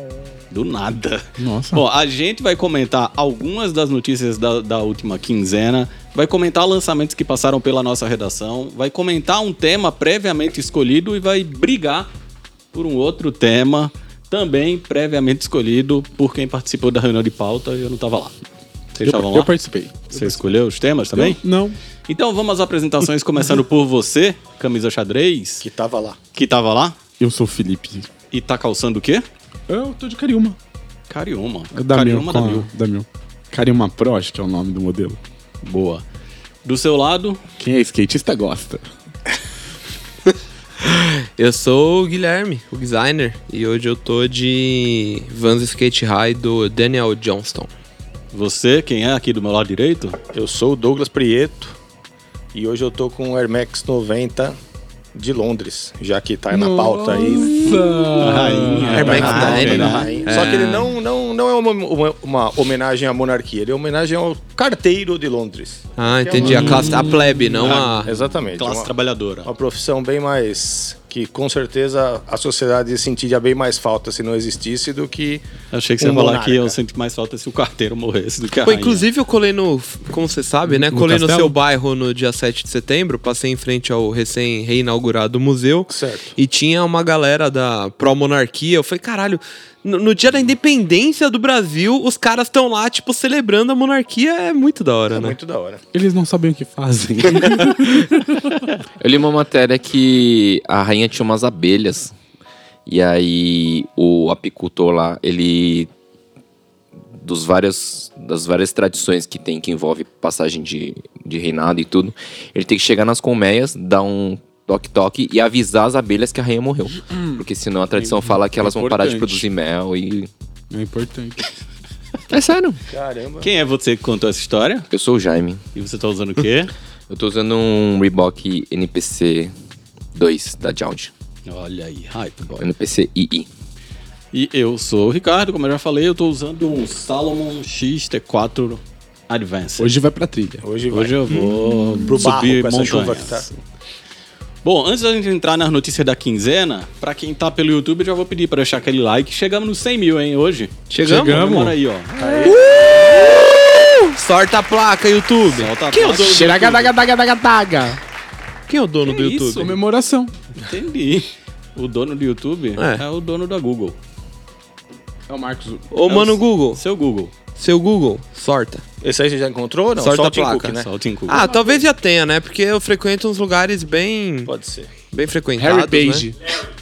Do nada. Nossa. Bom, a gente vai comentar algumas das notícias da, da última quinzena, vai comentar lançamentos que passaram pela nossa redação, vai comentar um tema previamente escolhido e vai brigar por um outro tema também previamente escolhido por quem participou da reunião de pauta e eu não tava lá. Vocês estavam eu, eu lá? participei. Você escolheu os temas também? Eu- não. Então vamos às apresentações, começando por você, camisa xadrez, Que tava lá. que tava lá Eu sou o Felipe. e tá calçando o quê? Eu tô de Cariúma. Cariúma. É da Mil. Cariúma com da a- Mil. Da Mil. Cariúma Pro, acho que é o nome do modelo. Boa. Do seu lado, Quem é skatista gosta. Eu sou o Guilherme, o designer, e hoje eu tô de Vans Skate High do Daniel Johnston. Você, quem é aqui do meu lado direito? Eu sou o Douglas Prieto e hoje eu tô com o Air Max 90 de Londres, já que tá na pauta aí. Ah, Rainha. Air Max da da Rainha. Rainha. Tá aí. Só que ele não, não, não é uma, uma- uma homenagem à monarquia, ele é uma homenagem ao carteiro de Londres. Ah, entendi. A, classe, a plebe, não Ah, é. a. Exatamente. Classe uma, trabalhadora. uma profissão bem mais. que com certeza a sociedade sentiria bem mais falta se não existisse do que. Achei que você ia um falar monarca. que eu sinto mais falta se o carteiro morresse do que a Pô, rainha. inclusive eu colei no. Como você sabe, né? No colei no castelo? seu bairro no dia 7 de setembro, passei em frente ao recém-reinaugurado museu. Certo. E tinha uma galera da pró-monarquia. Eu falei, caralho, no, no dia da independência do Brasil, os caras estão lá, tipo, celebrando a monarquia. É muito da hora, É né? muito da hora. Eles não sabem o que fazem. Eu li uma matéria que a Ah. rainha tinha umas abelhas. E aí o apicultor lá, ele. Dos várias, das várias tradições que tem que envolve passagem de, de reinado e tudo, ele tem que chegar nas colmeias, dar um toque-toque e avisar as abelhas que a rainha morreu. Porque senão a tradição fala que elas vão parar de Importante. produzir mel e. é importante. É sério. Caramba. Quem é você que contou essa história? Eu sou o Jaime. E você tá usando o quê? Eu tô usando um Reebok NPC 2 da Jound. Olha aí, hype boy. NPC II. E eu sou o Ricardo, como eu já falei, eu tô usando um Salomon XT4 Advance. Hoje vai pra trilha. Hoje, vai. Hoje eu vou pro barro subir com essa montanhas. chuva que tá. Bom, antes da gente entrar nas notícias da quinzena, pra quem tá pelo YouTube, eu já vou pedir pra deixar aquele like. Chegamos nos 100 mil, hein, hoje. Chegamos? Chegamos. Comemora aí, ó. Sorta a placa, YouTube. Solta a Quem é o placa. dono, Xeragadagadagadagadaga. quem é o dono Que do isso, YouTube? Comemoração. Entendi. O dono do YouTube é, É. o dono da Google. É o Marcos. Ô, mano Google, Seu Google. seu Google, sorta. Esse aí você já encontrou ou não? Sorte Só a o Tim placa, Cook, né? Só o Tim Cook. Ah, talvez já tenha, né? Porque eu frequento uns lugares bem, Pode ser. bem frequentados, Harry Page. né?